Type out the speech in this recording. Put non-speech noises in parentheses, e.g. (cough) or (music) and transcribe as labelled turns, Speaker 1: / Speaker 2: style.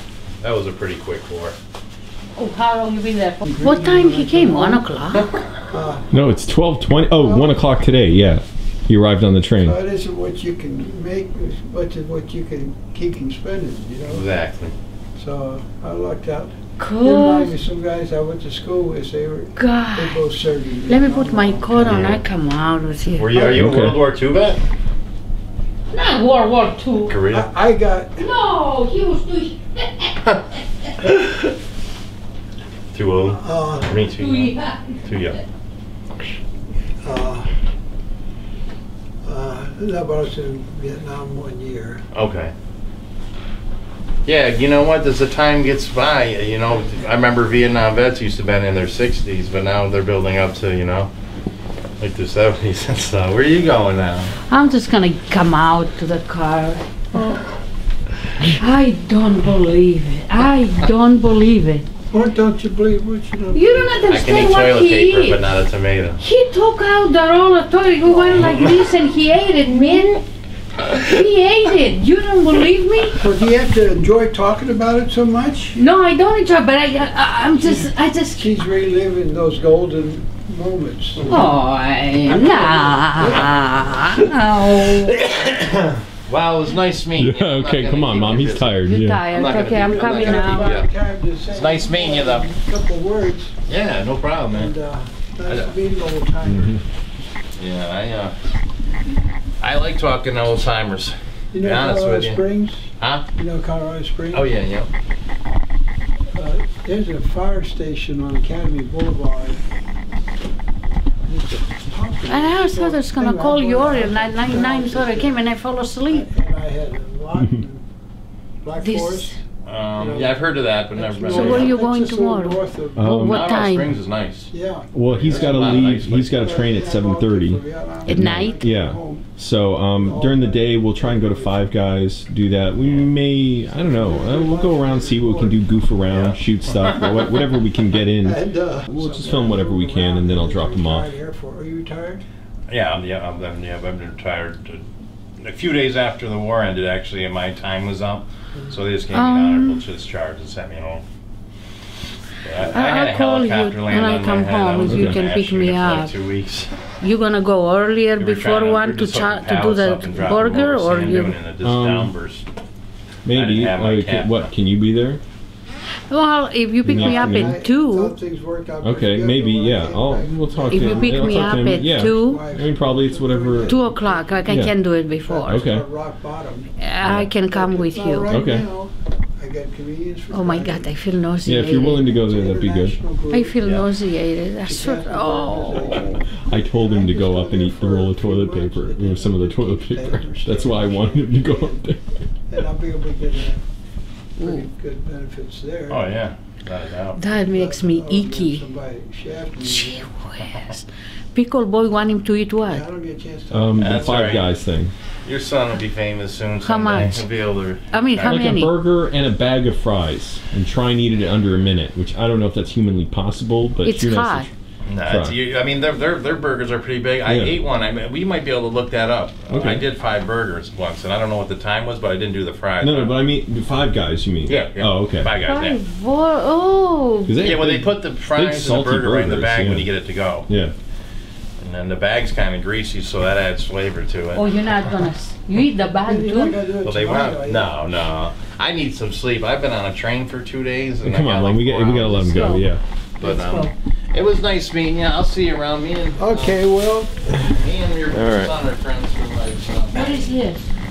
Speaker 1: That was a pretty quick war.
Speaker 2: Oh, how long you been there for? What time he came? One o'clock?
Speaker 3: Uh, (laughs)
Speaker 4: No, it's twelve twenty. Oh, one o'clock today. Yeah, he arrived on the train.
Speaker 3: so it isn't what you can make, it's what is what you can keep from spending, you know?
Speaker 1: Exactly.
Speaker 3: So I lucked out. You remind me
Speaker 2: Good
Speaker 3: of some guys I went to school with, they were, they
Speaker 2: God.
Speaker 3: both served.
Speaker 2: Let me put my coat on.
Speaker 1: Yeah.
Speaker 2: I come out with you.
Speaker 1: Were you? Are you
Speaker 4: Okay.
Speaker 1: a World War II vet?
Speaker 2: Not World War Two.
Speaker 1: Korea.
Speaker 3: I, I got,
Speaker 2: No, he was too. (laughs)
Speaker 1: Too old.
Speaker 3: uh,
Speaker 1: Me too.
Speaker 2: too
Speaker 1: young.
Speaker 2: young.
Speaker 1: Too young.
Speaker 3: uh, uh, I was in Vietnam one year.
Speaker 1: Okay. Yeah, you know what? As the time gets by, you know, I remember Vietnam vets used to been in their 60s, but now they're building up to, you know, like the 70s and stuff. Where are you going now?
Speaker 2: I'm just gonna come out to the car. Oh. I don't believe it. I don't believe it.
Speaker 3: What don't you believe, what you don't?
Speaker 2: You don't understand
Speaker 1: I can
Speaker 2: understand
Speaker 1: eat
Speaker 2: what
Speaker 1: toilet
Speaker 2: he
Speaker 1: paper,
Speaker 2: ate.
Speaker 1: but not a tomato.
Speaker 2: He took out the roll of toilet paper went like this and he ate it, man. He ate it. You don't believe me?
Speaker 3: Well, do you have to enjoy talking about it so much?
Speaker 2: No, I don't enjoy, but I, I I'm just, I just.
Speaker 3: She's reliving those golden moments.
Speaker 2: Oh, no.
Speaker 1: Wow, it was nice meeting you. (laughs)
Speaker 4: Yeah,
Speaker 1: I'm not
Speaker 4: okay,
Speaker 1: gonna
Speaker 4: come on,
Speaker 1: keep
Speaker 4: mom.
Speaker 1: you
Speaker 4: He's
Speaker 1: busy.
Speaker 4: tired.
Speaker 2: You're
Speaker 4: Yeah.
Speaker 2: tired.
Speaker 1: not gonna
Speaker 2: Okay,
Speaker 1: be-
Speaker 2: I'm
Speaker 1: I'm
Speaker 2: coming
Speaker 1: not gonna be-
Speaker 2: now.
Speaker 1: Yeah.
Speaker 3: It's
Speaker 1: nice meeting you, though.
Speaker 3: a Couple words,
Speaker 1: Yeah, no problem,
Speaker 3: and,
Speaker 1: man.
Speaker 3: uh, nice meeting old timer.
Speaker 1: Yeah, I, uh, I like talking to old timers.
Speaker 3: You
Speaker 1: Be
Speaker 3: know
Speaker 1: honest
Speaker 3: Colorado
Speaker 1: with you.
Speaker 3: Springs?
Speaker 1: Huh?
Speaker 3: You know Colorado Springs?
Speaker 1: Oh, yeah, yeah.
Speaker 3: Uh, There's a fire station on Academy Boulevard. It's a popular-
Speaker 2: And I thought I was gonna call
Speaker 3: I'm
Speaker 2: you
Speaker 3: going
Speaker 2: earlier,
Speaker 3: out
Speaker 2: nine, nine, nine, thought I came and I fell asleep.
Speaker 3: And I had a lot in (laughs) Black
Speaker 2: This-
Speaker 3: Forest.
Speaker 1: Um, yeah, I've heard of that, but never been.
Speaker 2: So
Speaker 1: over
Speaker 2: where
Speaker 1: there.
Speaker 2: you
Speaker 3: That's
Speaker 2: going
Speaker 3: just a little
Speaker 2: tomorrow?
Speaker 3: north of-
Speaker 4: Um,
Speaker 2: Oh, what
Speaker 1: Colorado
Speaker 2: time?
Speaker 1: Springs is nice.
Speaker 3: Yeah.
Speaker 4: Well, he's got to
Speaker 1: There's a lot of
Speaker 4: leave.
Speaker 1: nice
Speaker 4: He's got a train at seven thirty.
Speaker 2: At night?
Speaker 4: Yeah. So um, during the day, we'll try and go to Five Guys. Do that. We may. I don't know. Uh, we'll go around, see what we can do, goof around, shoot stuff, or wha- whatever we can get in. (laughs)
Speaker 3: And, uh,
Speaker 4: We'll just film whatever we can, and then I'll drop them off.
Speaker 3: Retired Air Are you retired?
Speaker 1: Yeah, I'm, yeah, I'm, I'm- yeah, I've been retired uh, a few days after the war ended, actually, and my time was up. So they just gave me an
Speaker 2: Um,
Speaker 1: honorable discharge and sent me home. I, I
Speaker 2: I-
Speaker 1: had a
Speaker 2: I'll call you
Speaker 1: land
Speaker 2: when I
Speaker 1: on my
Speaker 2: come
Speaker 1: head. I
Speaker 2: home
Speaker 1: was
Speaker 4: you
Speaker 2: can pick me
Speaker 1: for like
Speaker 2: up.
Speaker 1: two weeks.
Speaker 2: You gonna go earlier
Speaker 1: We
Speaker 2: before
Speaker 1: to-
Speaker 2: one to
Speaker 1: just
Speaker 2: cha- to do
Speaker 1: pallets
Speaker 2: the
Speaker 1: up and dropping them
Speaker 2: burger, or you?
Speaker 1: Doing it, just
Speaker 4: Um. Maybe.
Speaker 1: have my
Speaker 4: can, what? Can you be there?
Speaker 2: Well, if you pick
Speaker 4: In
Speaker 2: me up
Speaker 4: afternoon?
Speaker 2: at two,
Speaker 3: things worked out pretty
Speaker 4: Okay,
Speaker 3: good,
Speaker 4: maybe.
Speaker 3: but when I
Speaker 4: Yeah.
Speaker 3: came
Speaker 4: I'll.
Speaker 3: back-
Speaker 4: We'll talk
Speaker 2: if
Speaker 4: to
Speaker 2: you
Speaker 4: him.
Speaker 2: pick
Speaker 4: I'll
Speaker 2: me
Speaker 4: talk
Speaker 2: up
Speaker 4: to him.
Speaker 2: at
Speaker 4: yeah.
Speaker 2: two,
Speaker 4: I mean, probably it's whatever.
Speaker 2: two o'clock, like I
Speaker 4: Yeah.
Speaker 2: can do it before.
Speaker 4: Okay.
Speaker 3: Rock bottom.
Speaker 2: I can come with
Speaker 3: Well,
Speaker 2: you.
Speaker 3: right
Speaker 4: Okay.
Speaker 3: now, I got comedians for
Speaker 2: Oh my God, I feel
Speaker 4: Yeah,
Speaker 2: nauseated.
Speaker 4: if you're willing to go there, that'd be good.
Speaker 3: International group.
Speaker 2: I feel
Speaker 1: Yeah.
Speaker 2: nauseated. That's what. Oh.
Speaker 4: I told him to go up and eat the roll of toilet paper. You know, some of the toilet paper. That's why I wanted him to go up there.
Speaker 3: And I'll be able to get pretty good benefits there.
Speaker 1: Oh, yeah, without a doubt.
Speaker 2: That makes me
Speaker 3: But, oh, you
Speaker 2: icky.
Speaker 3: Somebody shafting me.
Speaker 2: Gee whiz. Pickleboy want him to eat
Speaker 3: I
Speaker 2: what?
Speaker 3: don't get a chance to.
Speaker 4: Um, the
Speaker 1: That's
Speaker 4: Five
Speaker 1: all right.
Speaker 4: Guys thing.
Speaker 1: Your son will be famous soon.
Speaker 2: How
Speaker 1: someday.
Speaker 2: much?
Speaker 1: He'll be able to.
Speaker 2: I mean, how
Speaker 4: like
Speaker 2: many?
Speaker 4: a burger and a bag of fries, and try and eat it in under a minute. Which I don't know if that's humanly possible, but
Speaker 2: It's
Speaker 4: who knows?
Speaker 2: hot.
Speaker 1: No, you, I mean, their, their their burgers are pretty big. I
Speaker 4: Yeah.
Speaker 1: ate one. I mean, we might be able to look that up.
Speaker 4: Okay.
Speaker 1: I did five burgers once, and I don't know what the time was, but I didn't do the fries.
Speaker 4: No, no, but I mean Five Guys. You mean?
Speaker 1: yeah, yeah.
Speaker 4: Oh, okay.
Speaker 1: Five guys. Yeah.
Speaker 2: Five, four, oh.
Speaker 4: 'Cause
Speaker 1: Yeah, well, they put the fries and the
Speaker 4: salty
Speaker 1: burger right in the
Speaker 4: burgers,
Speaker 1: bag when you get it to go,
Speaker 4: Yeah.
Speaker 1: and then the bag's kind of greasy, so that adds flavor to it.
Speaker 2: Oh, you're not gonna. You eat the bag too?
Speaker 3: gonna do it
Speaker 1: Well, they
Speaker 3: tomorrow,
Speaker 1: want no, no. I need some sleep. I've been on a train for two days, and
Speaker 4: Come
Speaker 1: I got
Speaker 4: on,
Speaker 1: like
Speaker 4: Len. We got we gotta let
Speaker 1: hours.
Speaker 4: them go.
Speaker 2: go.
Speaker 4: Yeah.
Speaker 1: But
Speaker 2: Let's
Speaker 1: um,
Speaker 2: go.
Speaker 1: It was nice meeting you. I'll see you around. Me and uh,
Speaker 3: Okay, well,
Speaker 1: me and your
Speaker 4: All right.
Speaker 1: son are friends for life. So.
Speaker 2: Uh, what is this?